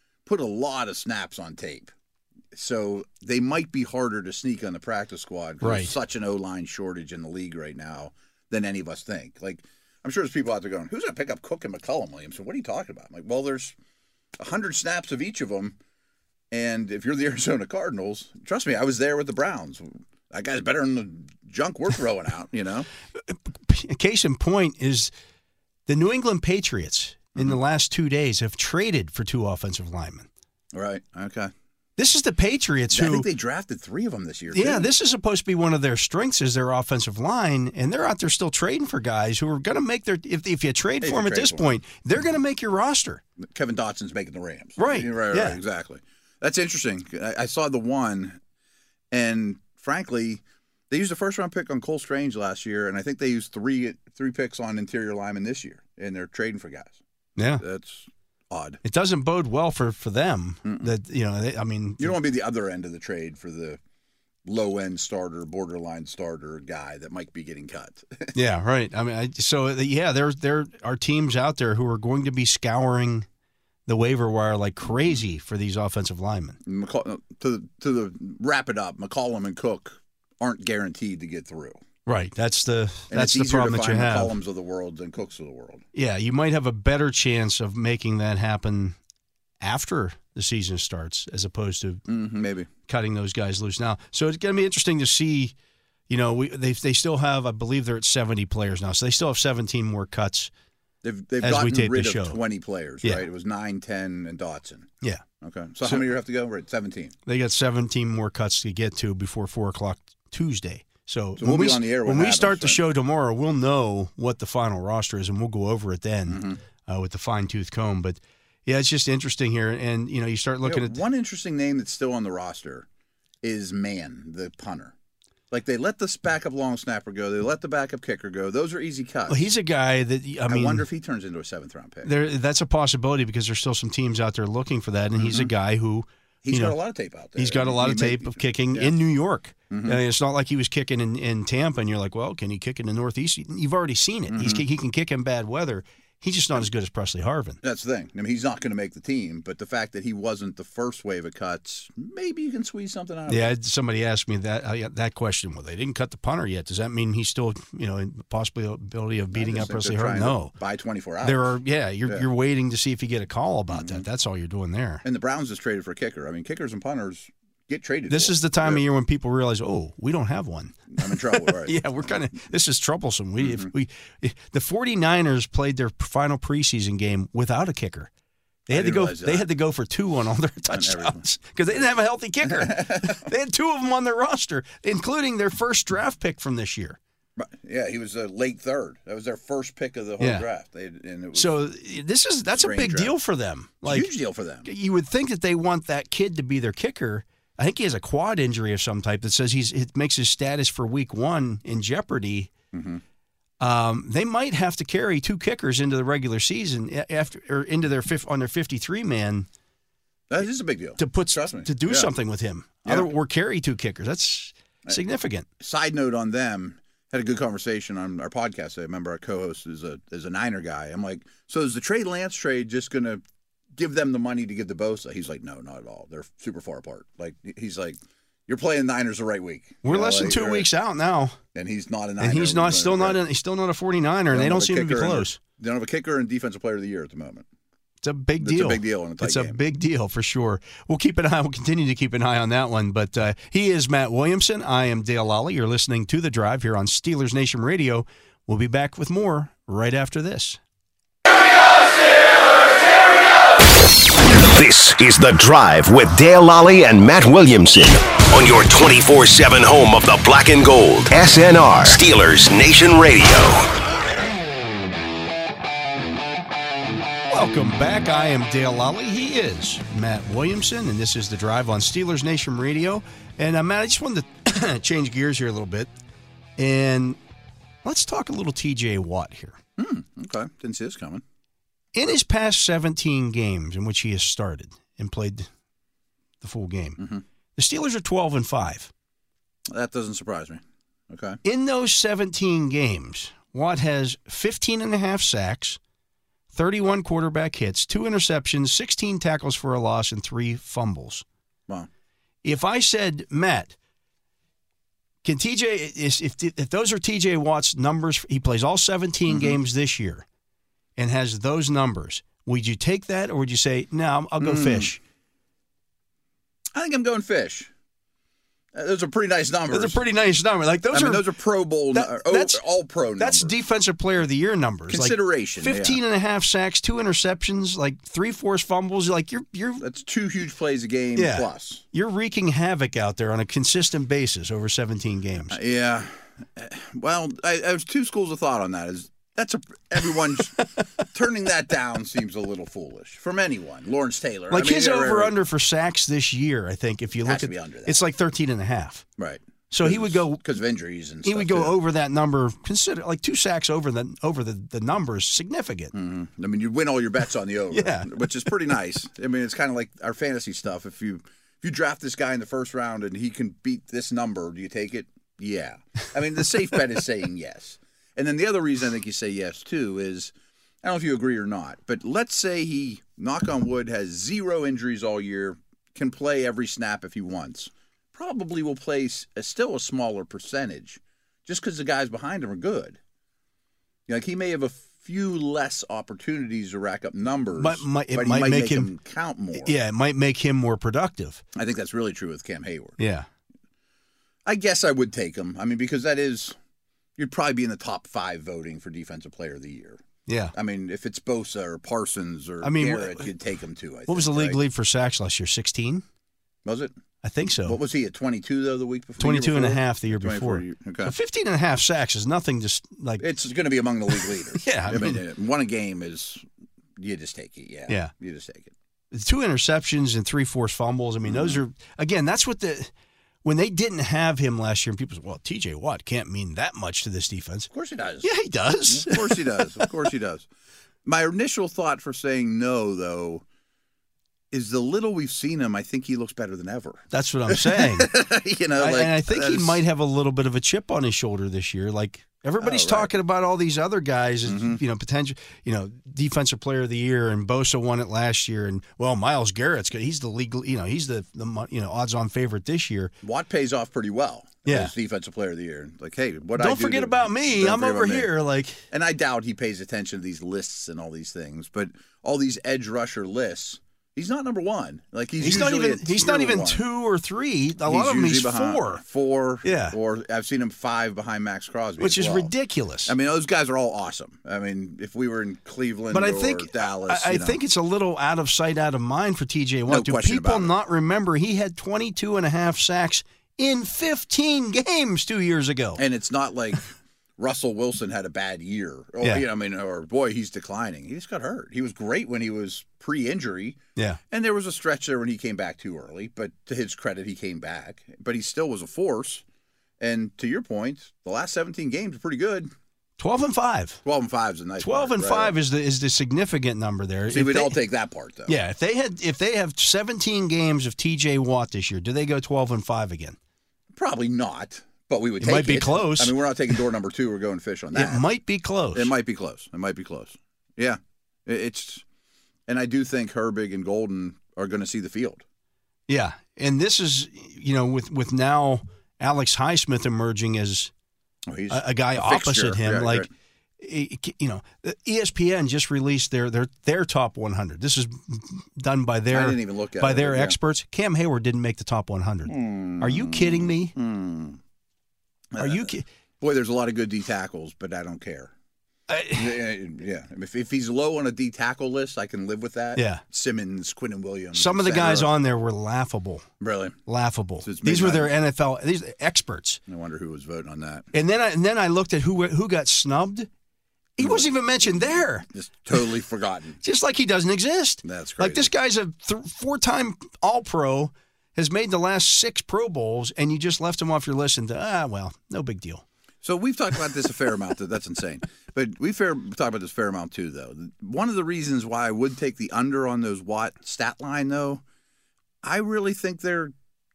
put a lot of snaps on tape. So they might be harder to sneak on the practice squad. 'cause Right. There's such an O line shortage in the league right now than any of us think. Like I'm sure there's people out there going, "Who's going to pick up Cook and McCollum Williamson? What are you talking about?" I'm like, well, there's 100 snaps of each of them. And if you're the Arizona Cardinals, trust me, I was there with the Browns. That guy's better than the junk we're throwing out, you know? P- Case in point is the New England Patriots in the Mm-hmm. last two days have traded for two offensive linemen. Right. Okay. This is the Patriots I who, think they drafted three of them this year. yeah, too. this is supposed to be one of their strengths is their offensive line, and they're out there still trading for guys who are going to make their if if you trade If for you them at trade this for 'em. point, they're going to make your roster. Kevin Dotson's making the Rams. Right, Yeah, Right. yeah. Right. Exactly. That's interesting. I, I saw the one, and frankly, they used a first round pick on Cole Strange last year, and I think they used three three picks on interior linemen this year, and they're trading for guys. Yeah, That's odd. it doesn't bode well for for them that you know. They, I mean, You don't want to be the other end of the trade for the low end starter, borderline starter guy that might be getting cut. Yeah, right. I mean, I, so yeah, there there are teams out there who are going to be scouring the waiver wire like crazy for these offensive linemen. McCall- to to the wrap it up, McCollum and Cook aren't guaranteed to get through. Right. That's the And that's it's the easier problem to that you find have. McCollums of the world than Cooks of the world. Yeah, you might have a better chance of making that happen after the season starts as opposed to Mm, maybe. cutting those guys loose now. So it's going to be interesting to see. You know, we, they they still have, I believe they're at seventy players now, so they still have seventeen more cuts. They've, they've As we gotten tape rid this show. of 20 players, Yeah. right? It was 9, 10, and Dotson. Yeah, Okay. So, how many do you have to go? We're at 17. They got 17 more cuts to get to before four o'clock Tuesday. So, So we'll when be we, on the air when when that we start happens, the right? show tomorrow. We'll know what the final roster is, and we'll go over it Mm-hmm. then uh, with the fine tooth comb. But yeah, it's just interesting here, and you know, you start looking You know, at one interesting name that's still on the roster is Man, the punter. Like they let the backup long snapper go, they let the backup kicker go. Those are easy cuts. well, he's a guy that I I, mean, wonder if he turns into a seventh round pick. there that's a possibility because there's still some teams out there looking for that, and he's a guy who Mm-hmm. He's you got know, a lot of tape out there. He's got a He- lot he of may- Mm-hmm. tape of kicking in New York. I mean, it's not like he was kicking Mm-hmm. in, in Tampa, and you're like, well, can he kick in the Northeast? You've already seen it. He's, he can kick in bad weather. He's just not as good as Presley Harvin. That's the thing. I mean, he's not going to make the team, but the fact that he wasn't the first wave of cuts, maybe you can squeeze something out of Yeah, it. I- somebody asked me that uh, yeah, that question. Well, they didn't cut the punter yet. Does that mean he's still, you know, in the possibility of I beating just up think Presley they're Harvin? trying to No, Buy 24 hours. there are. Yeah, you're Yeah. Mm-hmm. you're waiting to see if you get a call about that. That's all you're doing there. And the Browns just traded for a kicker. I mean, kickers and punters get traded. This for. is the time of year when people realize, oh, we don't have one. I'm in trouble, right? Mm-hmm. Yeah, we're kind of this is troublesome. We if we if, the 49ers played their final preseason game without a kicker. They I had to didn't go realize they that. had to go for two on all their touchdowns because they didn't have a healthy kicker. they had two of them on their roster, including their first draft pick from this year. Right. Yeah, he was a late third. That was their first pick of the whole Yeah. draft. They, and it was So this is that's a Strange big draft. deal for them. a Like huge deal for them. you would think that they want that kid to be their kicker. I think he has a quad injury of some type that says he's it makes his status for week one in jeopardy. Mm-hmm. Um, they might have to carry two kickers into the regular season a- after or into their fifth on their fifty three man That is a big deal. to put Trust me. to do Yeah. something with him. Yeah. Other or carry two kickers. That's significant. Side note on them. Had a good conversation on our podcast. I remember our co-host is a is a Niner guy. I'm like, so is the trade Lance trade just gonna give them the money to give the Bosa? He's like, no, not at all. They're super far apart. Like he's like, you're playing Niners the right week. We're You know, less than like, two you're- weeks out now, and he's not a Niner. and he's not still not They in, he's still not a 49er, and they have don't a seem to be kicker and- close. They don't have a kicker and defensive player of the year at the moment. It's a big That's a deal. big deal in a tight It's a game. big deal for sure. We'll keep an eye. We'll continue to keep an eye on that one. But uh, he is Matt Williamson. I am Dale Lally. You're listening to the Drive here on Steelers Nation Radio. We'll be back with more right after this. This is The Drive with Dale Lally and Matt Williamson on your 24 7 home of the black and gold. SNR, Steelers Nation Radio. Welcome back. I am Dale Lally. He is Matt Williamson, and this is the Drive on Steelers Nation Radio. And uh, Matt, I just wanted to change gears here a little bit, and let's talk a little T.J. Watt here. Hmm, Okay, didn't see this coming. in his past 17 games in which he has started and played the full game, the Steelers are 12 and 5. That doesn't surprise me. Okay. In those 17 games, Watt has 15 and a half sacks, 31 quarterback hits, two interceptions, 16 tackles for a loss, and three fumbles. Wow. If I said, Matt, can TJ, is- if, if those are TJ Watt's numbers, he plays all 17 games this year and has those numbers, would you take that or would you say, no, I'll go fish? I think I'm going fish. Uh, Those are pretty nice numbers. Those are pretty nice numbers. Like those I mean, are. those are Pro Bowl, that- nu- or all Pro That's numbers. defensive player of the year numbers. Like, Consideration, yeah. 15 and a half sacks, two interceptions, like three forced fumbles. Like you're you're That's two huge plays a game Yeah. plus. you're wreaking havoc out there on a consistent basis over 17 games. Uh, yeah. Uh, Well, I, I was two schools of thought on that. Is that's a everyone's turning that down seems a little foolish from anyone. Lawrence Taylor, I like mean, his they're- over under for sacks this year, I think if you Has look to at be under that. it's like 13 and a half. right? So he would go because of injuries and he stuff, would go too. over that number consider like two sacks over the over the the numbers significant. I mean, you win all your bets on the over, Yeah. which is pretty nice. I mean, it's kind of like our fantasy stuff. If you if you draft this guy in the first round and he can beat this number, do you take it? Yeah. I mean, the safe bet is saying yes. And then the other reason I think you say yes too is I don't know if you agree or not, but let's say he knock on wood has zero injuries all year, can play every snap if he wants. Probably will play s- a, still a smaller percentage, just because the guys behind him are good. You know, like he may have a few less opportunities to rack up numbers, Might- might- it but he might make him- him, count more. Yeah, it might make him more productive. I think that's really true with Cam Hayward. Yeah. I guess I would take him. I mean, because that is, you'd probably be in the top five voting for Defensive Player of the Year. Yeah. I mean, if it's Bosa or Parsons or I mean, Garrett, wh- you'd take him too. I What was the think, league right? lead for sacks last year? 16? Was it? I think so. What was he at 22 though the week before? 22 year and a before? half the year 24 before. year- So Okay. 15 and a half sacks is nothing just like It's going to be among the league leaders. Yeah, I I, mean, one a game is you just take it. Yeah. Yeah. You just take it. two interceptions and three forced fumbles. I mean, those Mm-hmm. are again, that's what the when they didn't have him last year and people said, "Well, TJ Watt can't mean that much to this defense." Of course he does. Yeah, he does. Of course he does. Of course he does. My initial thought for saying no, though, is the little we've seen him, I think he looks better than ever. That's what I'm saying. you know, I- like, and I think he that's- might have a little bit of a chip on his shoulder this year. Like everybody's Oh, right. Mm-hmm. talking about all these other guys, as, you know, potential, you know, defensive player of the year, and Bosa won it last year, and well, Miles Garrett's good. He's the legal, you know, he's the the mon- you know odds-on favorite this year. Watt pays off pretty well. Yeah. as defensive player of the year. Like, hey, what I don't do forget to- about me. Don't I'm forget over about me. here. Like And I doubt he pays attention to these lists and all these things. But all these edge rusher lists, he's not number one. Like he's, he's, not usually even a he's not tier even one. two or three. A He's lot of them he's usually behind- four, four. Yeah. or I've seen him five behind Max Crosby, which as is well. ridiculous. I mean, those guys are all awesome. I mean, if we were in Cleveland, but I or think Dallas, I, I you know. think it's a little out of sight, out of mind for TJ Watt. No Do question people about it. not remember he had 22 and a half sacks in 15 games two years ago? and it's not like Russell Wilson had a bad year. Or, Yeah. you know, I mean, or boy, he's declining. He just got hurt. He was great when he was pre-injury, yeah, and there was a stretch there when he came back too early. But to his credit, he came back. But he still was a force. And to your point, the last 17 games are pretty good. 12 and five. 12 and five is a nice. 12 part, and right? five is the is the significant number there. See, If we'd they- all take that part though. Yeah, if they had if they have 17 games of TJ Watt this year, do they go 12 and five again? Probably not, but we would. It take might be close. I mean, we're not taking door number two. We're going fish on that. It might be close. It might be close. It might be close. Yeah, I- it's, and I do think Herbig and Golden are going to see the field. Yeah, and this is you know with with now Alex Highsmith emerging as Oh, he's a, a guy a fixture. opposite him, Yeah, like right. it- it- you know, E ESPN just released their their their top 100. This is done by I their didn't even look at by it, their yeah. experts. Cam Hayward didn't make the top 100. Are you kidding me? Hmm. Uh, Are you ki- Boy, there's a lot of good D tackles, but I don't care. I- Yeah, yeah. If, if he's low on a D tackle list, I can live with that. Yeah. Simmons, Quinn, and Williams. Some of the et cetera. guys on there were laughable, really. laughable. So it's These were their NFL these experts. I wonder who was voting on that. And then I, and then I looked at who who got snubbed. He wasn't even mentioned there. Just totally forgotten. just like he doesn't exist. That's Like this guy's a th- four-time All-Pro, has made the last six Pro Bowls, and you just left him off your list. And ah, well, no big deal. So we've talked about this a fair amount. That's insane. But we fair talked about this a fair amount too, though. One of the reasons why I would take the under on those Watt stat line, though, I really think they're